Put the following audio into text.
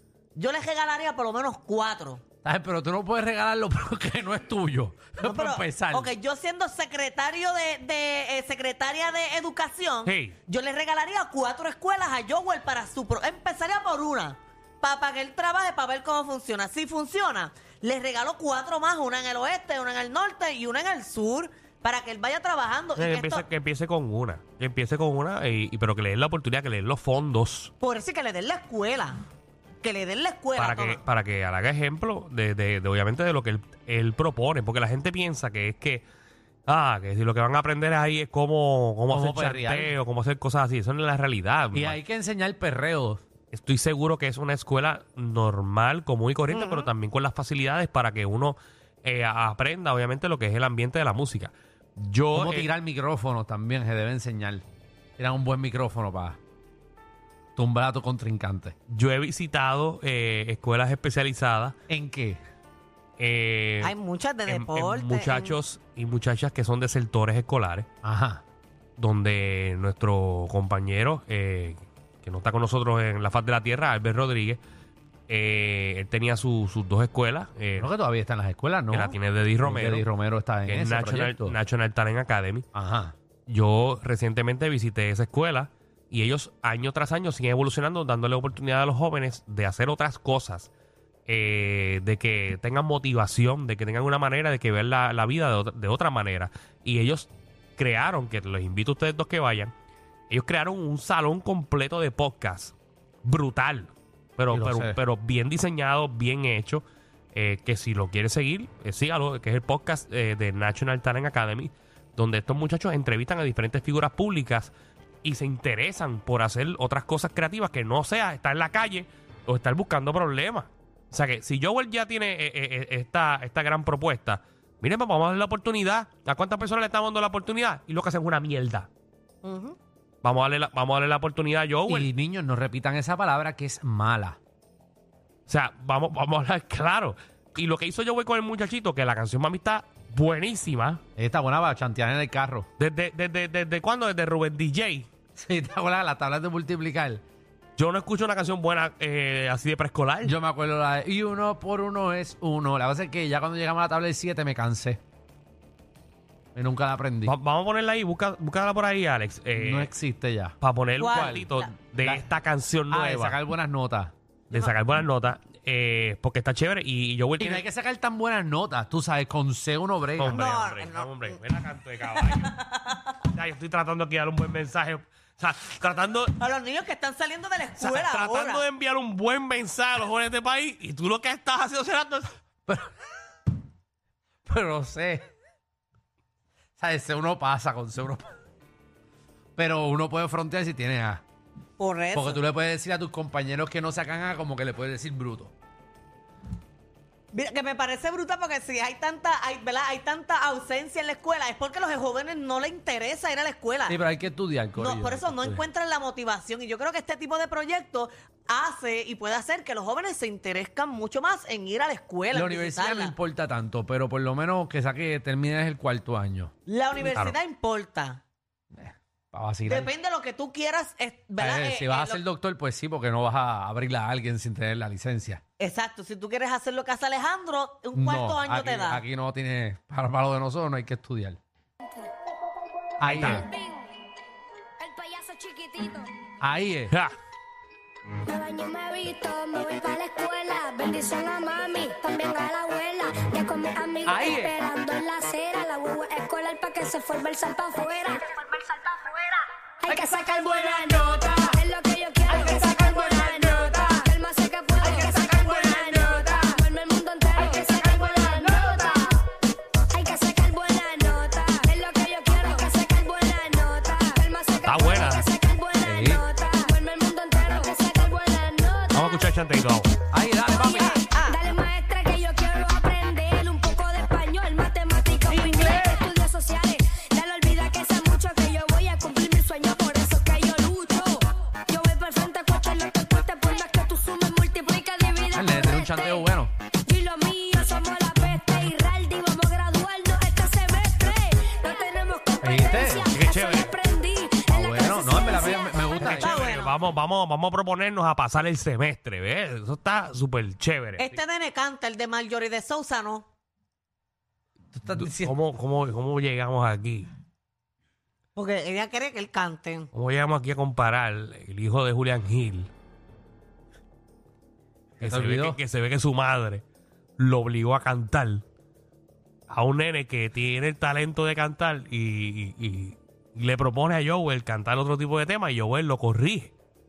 Yo les regalaría por lo menos cuatro. Ay, pero tú no puedes regalarlo porque no es tuyo. No, para pero, empezar. ok, yo siendo secretario de, de, eh, secretaria de educación, Sí. yo le regalaría cuatro escuelas a Joel para su pro- empezaría por una para que él trabaje para ver cómo funciona. Si funciona, le regalo cuatro más, una en el oeste, una en el norte y una en el sur para que él vaya trabajando. O y sea, que, que empiece, esto- que empiece con una, que empiece con una, y, y- pero que le den la oportunidad, que le den los fondos. Por eso que le den la escuela, que le den la escuela. para que toma. para que haga ejemplo de, de- de, obviamente de lo que él, él propone porque la gente piensa que es que ah que si lo que van a aprender ahí es cómo cómo, Cómo hacer perrear. charteo cómo hacer cosas así eso no es la realidad y ma. hay que enseñar perreo. estoy seguro que es una escuela normal común y corriente pero también con las facilidades para que uno eh, aprenda obviamente lo que es el ambiente de la música yo Cómo eh, tirar micrófonos también se debe enseñar. Tirar un buen micrófono para tumbar a tu contrincante. yo he visitado eh, escuelas especializadas ¿En qué? eh, Hay muchas de en- en deporte. en- muchachos y muchachas que son desertores escolares Ajá. donde nuestro compañero, eh, que no está con nosotros en la faz de la tierra, Albert Rodríguez, eh, él tenía su- sus dos escuelas, eh, Creo que todavía está en las escuelas, ¿no? que la tiene Deddy Romero, Eddie Romero está en que es ese National, proyecto. National Talent Academy. Ajá. Yo recientemente visité esa escuela y ellos año tras año siguen evolucionando, dándole oportunidad a los jóvenes de hacer otras cosas, eh, de que tengan motivación, de que tengan una manera de que ver la, la vida de otra, de otra manera. Y ellos crearon, que les invito a ustedes dos que vayan, ellos crearon un salón completo de podcast. Brutal. Pero, Y lo pero, sé. pero bien diseñado, bien hecho. eh, que si lo quieres seguir, eh, sígalo, que es el podcast eh, de National Talent Academy, donde estos muchachos entrevistan a diferentes figuras públicas y se interesan por hacer otras cosas creativas que no sea estar en la calle o estar buscando problemas. O sea que si Joel ya tiene eh, eh, eh, esta, esta gran propuesta, miren, papá, vamos a darle la oportunidad. ¿A cuántas personas le estamos dando la oportunidad? Y lo que hacen es una mierda. Ujú. Vamos a darle la, vamos a darle la oportunidad a Joel. Y niños, no repitan esa palabra que es mala. O sea, vamos, vamos a hablar claro. Y lo que hizo Joel con el muchachito, que la canción Mami está buenísima. Está buena para chantear en el carro. ¿Desde, desde, desde cuándo? Desde Rubén DJ. Sí, está buena la tabla de multiplicar. Yo no escucho una canción buena eh, así de preescolar. Yo me acuerdo la de y uno por uno es uno. La cosa es que ya cuando llegamos a la tabla del 7 me cansé. Y nunca la aprendí. Va- vamos a ponerla ahí, busca, búscala por ahí, Alex. eh, no existe ya. para poner un ¿Cuál? cuadrito La- de la- esta canción Ah, de nueva. sacar buenas notas. de sacar buenas notas. eh, porque está chévere. Y, yo Joel Y no tiene hay que sacar tan buenas notas. Tú sabes, con C uno brega. Hombre, No, hombre, no. hombre, mira canto de caballo. o sea, yo estoy tratando aquí de dar un buen mensaje. O sea, tratando, o A los niños que están saliendo de la sea, escuela tratando de ahora. enviar un buen mensaje a los jóvenes de este país y tú lo que estás haciendo será... Pero sé. ¿Sabes? C uno pasa, con C uno pasa. Pero uno puede frontear si tiene A. Por eso. Porque tú le puedes decir a tus compañeros que no sacan A como que le puedes decir bruto. Mira, que me parece bruta porque si hay tanta, hay, ¿verdad? hay tanta ausencia en la escuela, es porque a los jóvenes no les interesa ir a la escuela. Sí, pero hay que estudiar, Ah. no, corillo, por hay eso que no estudiar. encuentran la motivación. Y yo creo que este tipo de proyectos hace y puede hacer que los jóvenes se interesen mucho más en ir a la escuela. La en universidad no visitarla. importa tanto, pero por lo menos que saque termines el cuarto año. La universidad Claro. importa. Para vacilar. Depende de lo que tú quieras. es- ¿verdad? Eh, Eh, si eh, vas a lo- ser doctor, pues sí, porque no vas a abrirla a alguien sin tener la licencia. Exacto. Si tú quieres hacer lo que hace Alejandro, un cuarto no, año aquí, te da. Aquí no tiene para, para lo de nosotros, no hay que estudiar. Ahí es. El payaso chiquitito. Ahí es. Ja. De baño me visto, me voy para la escuela. Bendición a mami, también a la abuela. Ya con mis amigos Ahí es. esperando en la acera. La huevo escolar para que se forme el sal pa' afuera. Hay que sacar buena nota. Es lo que yo quiero. Hay que sacar buena nota. El más sé que puedo. Hay que sacar buena nota. Vuelve el mundo entero. Hay que sacar buena nota. Hay que sacar buena nota. Es lo que yo quiero. Hay que sacar buena nota. El más sé que Está puedo. buena. Hay que sacar buena Sí. nota. Vuelve el mundo entero. Hay que sacar buena nota. Vamos a escuchar el chanteito ahora. Ahí, dale, papi. Dale maestra que yo quiero aprender un poco de español, matemáticas, inglés, estudios sociales. Dale olvida que sea mucho que yo voy a cumplir mi sueño, por eso es que yo lucho. Yo voy para frente, cuesta lo que cueste, por más que tú sumes, multiplica, divide. Dale, tiene un chanteo bueno. Y lo mío somos la peste y Raldi, vamos a graduarnos este semestre. No tenemos competencia, ¿Viste? Qué eso chévere. lo aprendí. Está en la Ah, bueno. clase No, en verdad, ciencia. me, me gusta. Está Chévere, bueno. Vamos, vamos, vamos a proponernos a pasar el semestre, ¿ves? Eso está súper chévere. Este nene canta, el de Marjorie de Sousa, ¿no? Tú estás diciendo- ¿Cómo, cómo, ¿Cómo llegamos aquí? Porque ella quiere que él cante. ¿Cómo llegamos aquí a comparar el hijo de Julián Gil? Que ¿Se te se, ve olvidó? que, que se ve que su madre lo obligó a cantar a un nene que tiene el talento de cantar y, y- y- y le propone a Joel cantar otro tipo de tema y Joel lo corrige.